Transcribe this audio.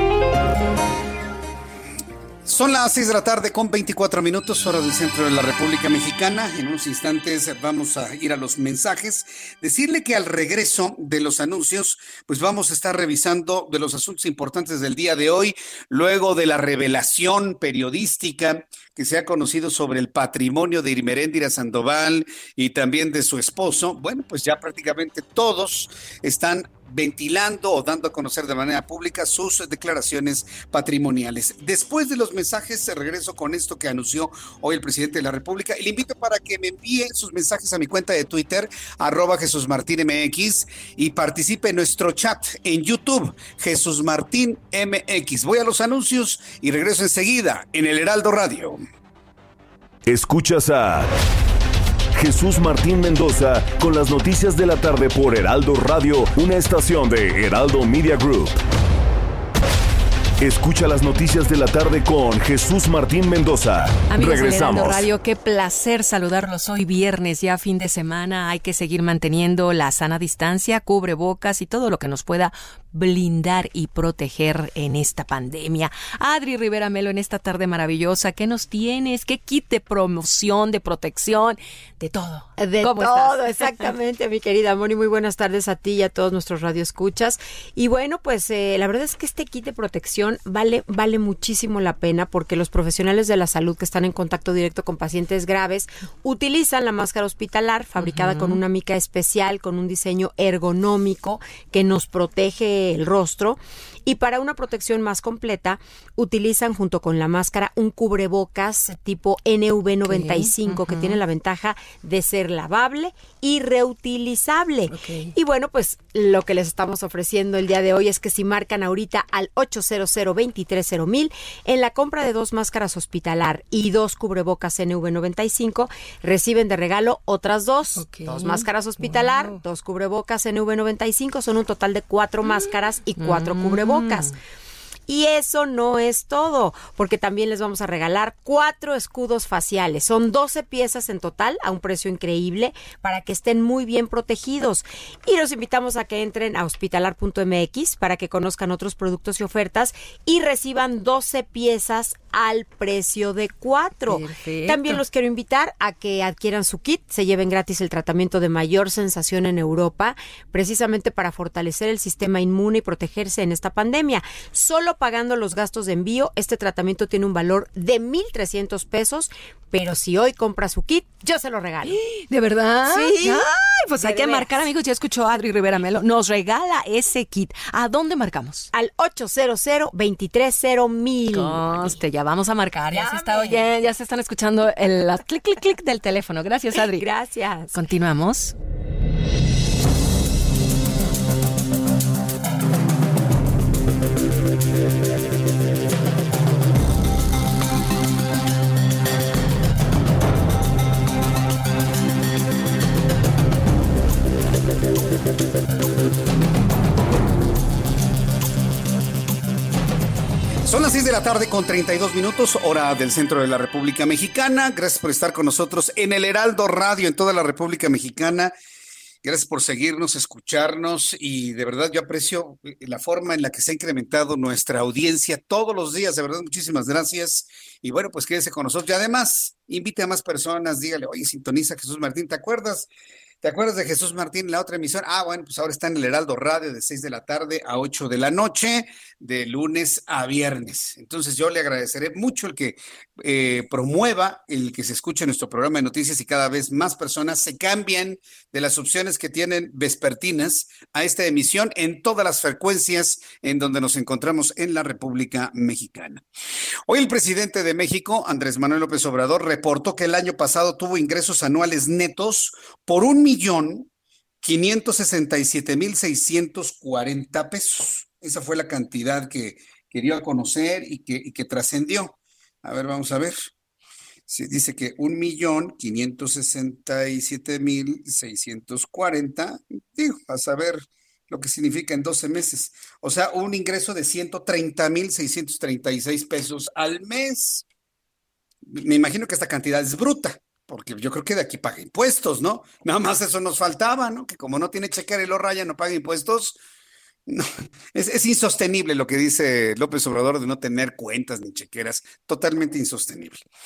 Son las 6 de la tarde con 24 minutos, hora del centro de la República Mexicana. En unos instantes vamos a ir a los mensajes. Decirle que al regreso de los anuncios, pues vamos a estar revisando de los asuntos importantes del día de hoy, luego de la revelación periodística que se ha conocido sobre el patrimonio de Irmeréndira Sandoval y también de su esposo. Bueno, pues ya prácticamente todos están ventilando o dando a conocer de manera pública sus declaraciones patrimoniales. Después de los mensajes, se regreso con esto que anunció hoy el presidente de la República le invito para que me envíe sus mensajes a mi cuenta de Twitter, arroba Jesús y participe en nuestro chat en YouTube, Jesús Martín. Voy a los anuncios y regreso enseguida en el Heraldo Radio. Escuchas a Jesús Martín Mendoza con las noticias de la tarde por Heraldo Radio, una estación de Heraldo Media Group. Escucha las noticias de la tarde con Jesús Martín Mendoza. Amigos Regresamos. Radio, qué placer saludarlos hoy viernes, ya fin de semana. Hay que seguir manteniendo la sana distancia, cubrebocas y todo lo que nos pueda blindar y proteger en esta pandemia. Adri Rivera Melo, en esta tarde maravillosa, ¿qué nos tienes? ¿Qué kit de promoción, de protección, de todo? De ¿Cómo todo, estás? exactamente, mi querida Moni. Muy buenas tardes a ti y a todos nuestros radioescuchas. Y bueno, pues eh, la verdad es que este kit de protección vale, vale muchísimo la pena porque los profesionales de la salud que están en contacto directo con pacientes graves utilizan la máscara hospitalar fabricada con una mica especial, con un diseño ergonómico que nos protege el rostro. Y para una protección más completa, utilizan junto con la máscara un cubrebocas tipo NV95 que tiene la ventaja de ser lavable y reutilizable. Y bueno, pues lo que les estamos ofreciendo el día de hoy es que si marcan ahorita al 800 230 en la compra de dos máscaras hospitalar y dos cubrebocas NV95, reciben de regalo otras dos. Dos máscaras hospitalar, dos cubrebocas NV95, son un total de cuatro máscaras y cuatro Mm. cubrebocas cubrebocas. Mm. Y eso no es todo, porque también les vamos a regalar cuatro escudos faciales. Son 12 piezas en total a un precio increíble para que estén muy bien protegidos. Y los invitamos a que entren a hospitalar.mx para que conozcan otros productos y ofertas y reciban 12 piezas al precio de cuatro. Perfecto. También los quiero invitar a que adquieran su kit, se lleven gratis el tratamiento de mayor sensación en Europa, precisamente para fortalecer el sistema inmune y protegerse en esta pandemia. Solo pagando los gastos de envío, este tratamiento tiene un valor de 1.300 pesos, pero si hoy compra su kit, yo se lo regalo. ¿De verdad? Sí. Ay, pues hay que marcar, amigos. Ya escuchó Adri Rivera Melo. Nos regala ese kit. ¿A dónde marcamos? Al 800 230 mil. Conste, ya vamos a marcar. Ya se está oyendo, ya se están escuchando el clic, clic, clic del teléfono. Gracias, Adri. Gracias. Continuamos. Son las 6 de la tarde con 32 minutos, hora del centro de la República Mexicana. Gracias por estar con nosotros en el Heraldo Radio en toda la República Mexicana. Gracias por seguirnos, escucharnos y de verdad yo aprecio la forma en la que se ha incrementado nuestra audiencia todos los días. De verdad, muchísimas gracias. Y bueno, pues quédese con nosotros. Y además, invite a más personas, dígale, oye, sintoniza Jesús Martín, ¿te acuerdas? ¿Te acuerdas de Jesús Martín en la otra emisión? Ah, bueno, pues ahora está en el Heraldo Radio de 6 de la tarde a 8 de la noche, de lunes a viernes. Entonces yo le agradeceré mucho el que eh, promueva el que se escuche nuestro programa de noticias y cada vez más personas se cambian de las opciones que tienen vespertinas a esta emisión en todas las frecuencias en donde nos encontramos en la República Mexicana. Hoy el presidente de México, Andrés Manuel López Obrador, reportó que el año pasado tuvo ingresos anuales netos por un millón quinientos sesenta y siete mil seiscientos cuarenta pesos. Esa fue la cantidad que que dio a conocer y que, y que trascendió. A ver, vamos a ver. Se dice que un millón quinientos sesenta y siete mil seiscientos cuarenta, digo, a saber lo que significa en 12 meses. O sea, un ingreso de 130 mil 636 pesos al mes. Me imagino que esta cantidad es bruta, porque yo creo que de aquí paga impuestos, ¿no? Nada más eso nos faltaba, ¿no? Que como no tiene chequera y lo raya, no paga impuestos. No, es, es, insostenible lo que dice López Obrador de no tener cuentas ni chequeras, totalmente insostenible.